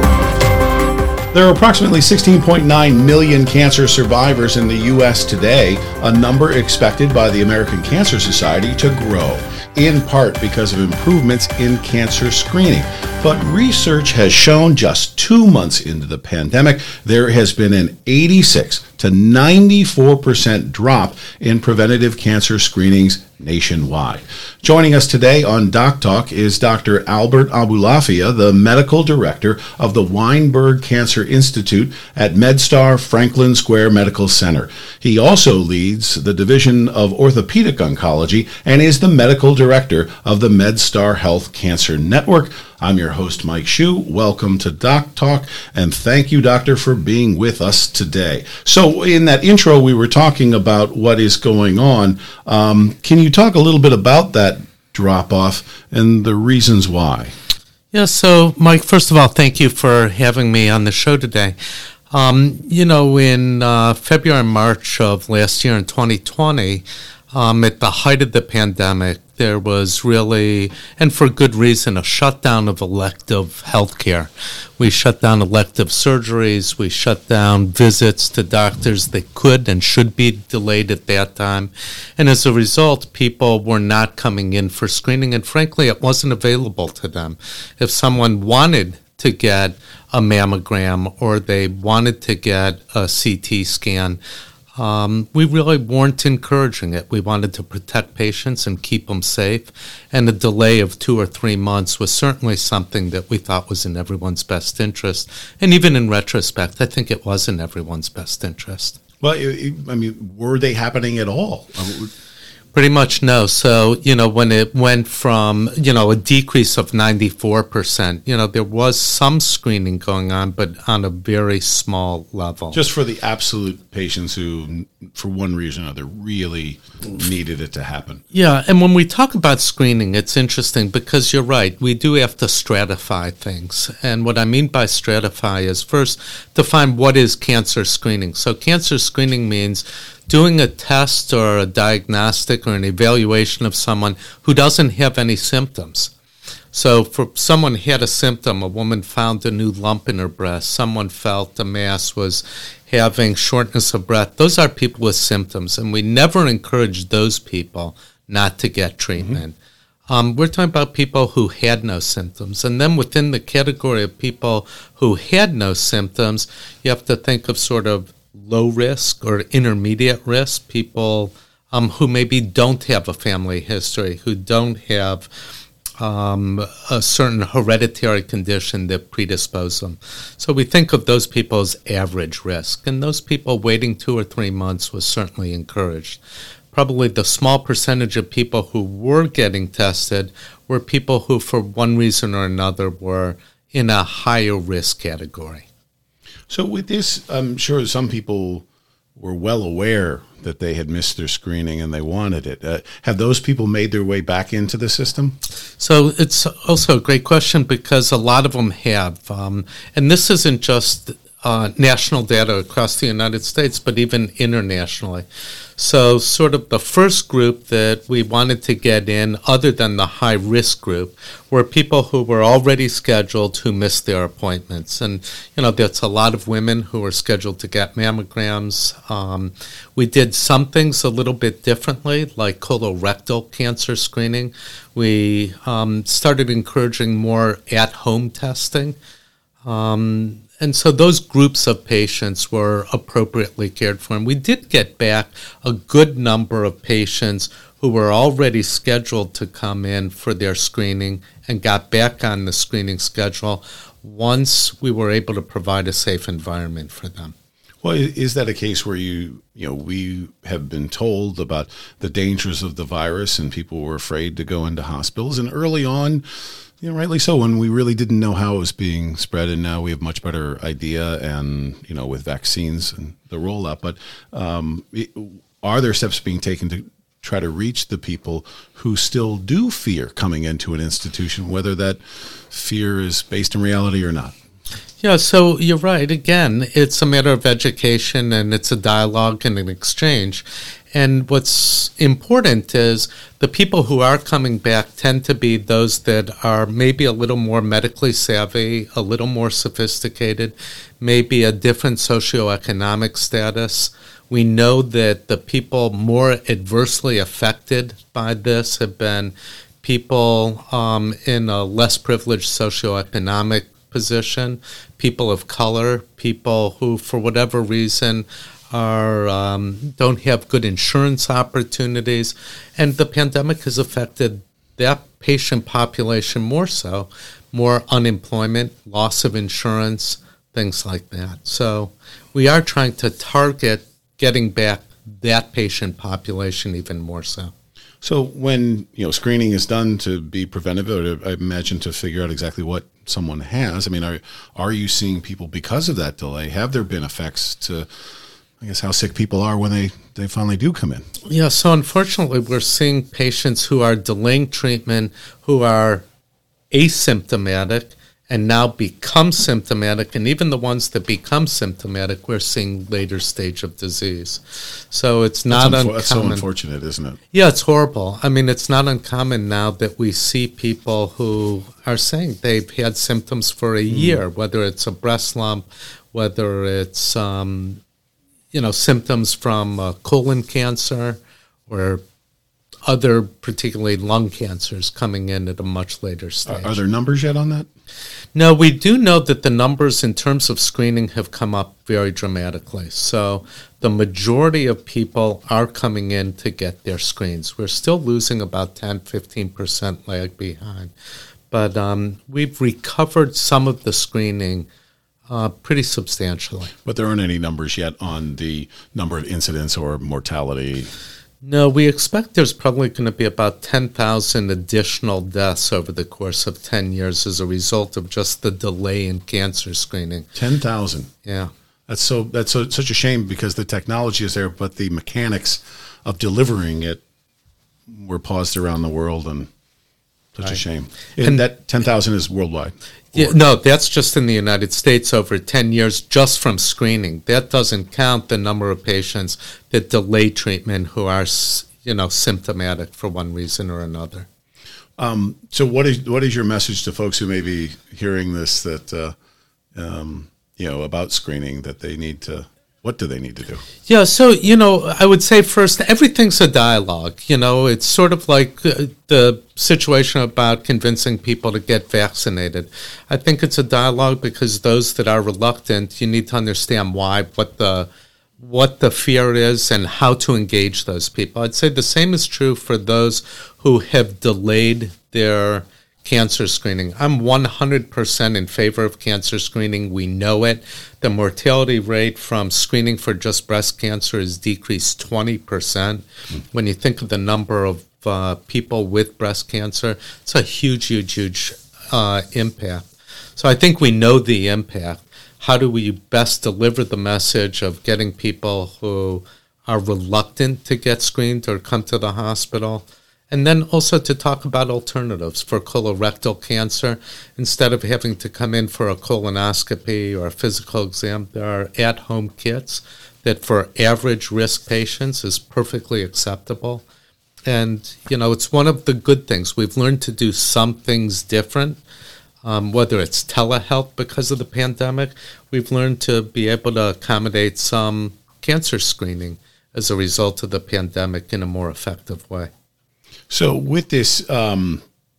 There are approximately 16.9 million cancer survivors in the U.S. today, a number expected by the American Cancer Society to grow, in part because of improvements in cancer screening. But research has shown just two months into the pandemic, there has been an 86 to 94% drop in preventative cancer screenings nationwide. Joining us today on Doc Talk is Dr. Albert Aboulafia, the medical director of the Weinberg Cancer Institute at MedStar Franklin Square Medical Center. He also leads the Division of Orthopedic Oncology and is the medical director of the MedStar Health Cancer Network. I'm your host, Mike Shu. Welcome to Doc Talk, and thank you, Doctor, for being with us today. So, in that intro, we were talking about what is going on. Um, can you talk a little bit about that drop off and the reasons why? Yeah, so, Mike, first of all, thank you for having me on the show today. Um, you know, in uh, February and March of last year in 2020, um, at the height of the pandemic, there was really, and for good reason, a shutdown of elective healthcare. We shut down elective surgeries. We shut down visits to doctors that could and should be delayed at that time. And as a result, people were not coming in for screening, and frankly, it wasn't available to them. If someone wanted to get a mammogram or they wanted to get a CT scan, um, we really weren't encouraging it. We wanted to protect patients and keep them safe, and a delay of two or three months was certainly something that we thought was in everyone's best interest. And even in retrospect, I think it was in everyone's best interest. Well, I mean, were they happening at all? Pretty much no. So, you know, when it went from, you know, a decrease of 94%, you know, there was some screening going on, but on a very small level. Just for the absolute patients who, for one reason or another, really needed it to happen. Yeah. And when we talk about screening, it's interesting because you're right. We do have to stratify things. And what I mean by stratify is first define what is cancer screening. So, cancer screening means doing a test or a diagnostic or an evaluation of someone who doesn't have any symptoms. So, for someone had a symptom, a woman found a new lump in her breast, someone felt a mass was having shortness of breath. Those are people with symptoms, and we never encourage those people not to get treatment. Mm-hmm. Um, we're talking about people who had no symptoms. And then within the category of people who had no symptoms, you have to think of sort of low risk or intermediate risk, people um, who maybe don't have a family history, who don't have um, a certain hereditary condition that predispose them. So we think of those people as average risk, and those people waiting two or three months was certainly encouraged. Probably the small percentage of people who were getting tested were people who, for one reason or another, were in a higher risk category. So with this, I'm sure some people were well aware that they had missed their screening and they wanted it. Uh, have those people made their way back into the system? So it's also a great question because a lot of them have. Um, and this isn't just uh, national data across the United States, but even internationally. So, sort of the first group that we wanted to get in, other than the high risk group, were people who were already scheduled who missed their appointments. And, you know, there's a lot of women who are scheduled to get mammograms. Um, we did some things a little bit differently, like colorectal cancer screening. We um, started encouraging more at home testing. Um, and so those groups of patients were appropriately cared for. And we did get back a good number of patients who were already scheduled to come in for their screening and got back on the screening schedule once we were able to provide a safe environment for them. Well, is that a case where you, you know, we have been told about the dangers of the virus and people were afraid to go into hospitals? And early on, yeah, rightly so. When we really didn't know how it was being spread, and now we have much better idea, and you know, with vaccines and the rollout. But um, it, are there steps being taken to try to reach the people who still do fear coming into an institution, whether that fear is based in reality or not? Yeah, so you're right. Again, it's a matter of education and it's a dialogue and an exchange. And what's important is the people who are coming back tend to be those that are maybe a little more medically savvy, a little more sophisticated, maybe a different socioeconomic status. We know that the people more adversely affected by this have been people um, in a less privileged socioeconomic position, people of color, people who, for whatever reason, are um, don't have good insurance opportunities, and the pandemic has affected that patient population more so, more unemployment, loss of insurance, things like that. So we are trying to target getting back that patient population even more so. So when you know screening is done to be preventive, or I imagine to figure out exactly what someone has. I mean, are are you seeing people because of that delay? Have there been effects to, I guess, how sick people are when they they finally do come in? Yeah. So unfortunately, we're seeing patients who are delaying treatment who are asymptomatic and now become symptomatic, and even the ones that become symptomatic, we're seeing later stage of disease. So it's not that's uncommon. That's so unfortunate, isn't it? Yeah, it's horrible. I mean, it's not uncommon now that we see people who are saying they've had symptoms for a mm. year, whether it's a breast lump, whether it's um, you know symptoms from uh, colon cancer or other, particularly lung cancers, coming in at a much later stage. Are, are there numbers yet on that? No, we do know that the numbers in terms of screening have come up very dramatically. So the majority of people are coming in to get their screens. We're still losing about 10, 15% lag behind. But um, we've recovered some of the screening uh, pretty substantially. But there aren't any numbers yet on the number of incidents or mortality no, we expect there's probably going to be about 10,000 additional deaths over the course of 10 years as a result of just the delay in cancer screening. 10,000. Yeah. That's so that's so, such a shame because the technology is there but the mechanics of delivering it were paused around the world and such right. a shame. And, and that 10,000 is worldwide. Yeah, no, that's just in the United States over 10 years just from screening. That doesn't count the number of patients that delay treatment who are, you know, symptomatic for one reason or another. Um, so, what is what is your message to folks who may be hearing this that uh, um, you know about screening that they need to what do they need to do? Yeah, so, you know, I would say first, everything's a dialogue. You know, it's sort of like uh, the situation about convincing people to get vaccinated. I think it's a dialogue because those that are reluctant, you need to understand why, what the what the fear is and how to engage those people. I'd say the same is true for those who have delayed their cancer screening. I'm 100% in favor of cancer screening. We know it. The mortality rate from screening for just breast cancer has decreased 20%. When you think of the number of uh, people with breast cancer, it's a huge, huge, huge uh, impact. So I think we know the impact. How do we best deliver the message of getting people who are reluctant to get screened or come to the hospital? And then also to talk about alternatives for colorectal cancer. Instead of having to come in for a colonoscopy or a physical exam, there are at home kits that for average risk patients is perfectly acceptable. And, you know, it's one of the good things. We've learned to do some things different, um, whether it's telehealth because of the pandemic. We've learned to be able to accommodate some cancer screening as a result of the pandemic in a more effective way. So with this, um,